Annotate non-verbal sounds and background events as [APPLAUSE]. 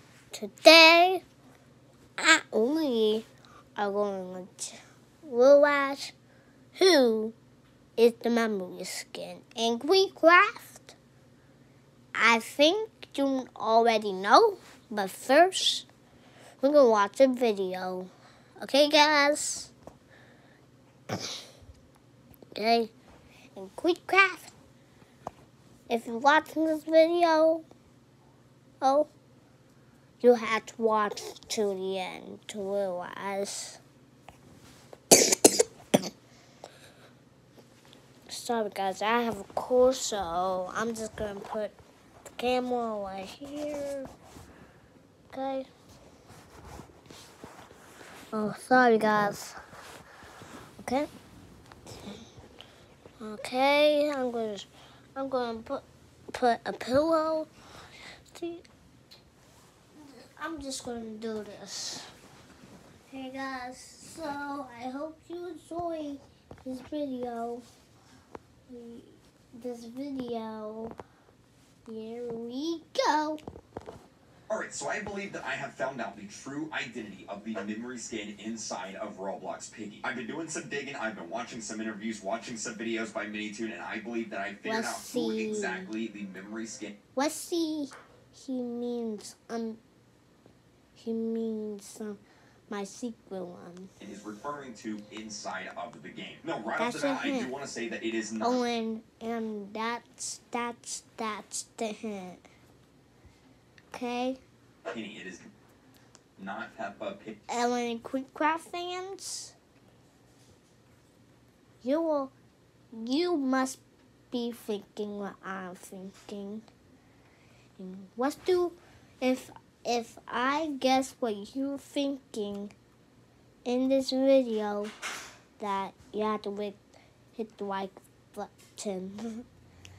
Today, we are going to realize who is the memory skin in Craft. I think you already know, but first, we're gonna watch a video. Okay, guys? [COUGHS] okay, in Craft if you're watching this video, oh, you have to watch to the end to realize. Sorry guys, I have a course, so I'm just gonna put the camera right here. Okay. Oh, sorry guys. Okay. Okay, I'm gonna I'm going to put put a pillow. See, I'm just going to do this. Hey guys, so I hope you enjoy this video. This video. Here we go. Alright, so I believe that I have found out the true identity of the memory skin inside of Roblox Piggy. I've been doing some digging, I've been watching some interviews, watching some videos by Minitoon, and I believe that I figured Let's out see. who exactly the memory skin Let's see. He means um. He means um, my secret one. is referring to inside of the game. No, right That's off the bat, I do want to say that it is not. Oh, and and that's that's that's the hint. Okay. Penny, it is not Peppa Pig. Ellen Quickcraft fans, you will, you must be thinking what I'm thinking. And Let's do, if if I guess what you're thinking in this video, that you have to wait, hit the like button.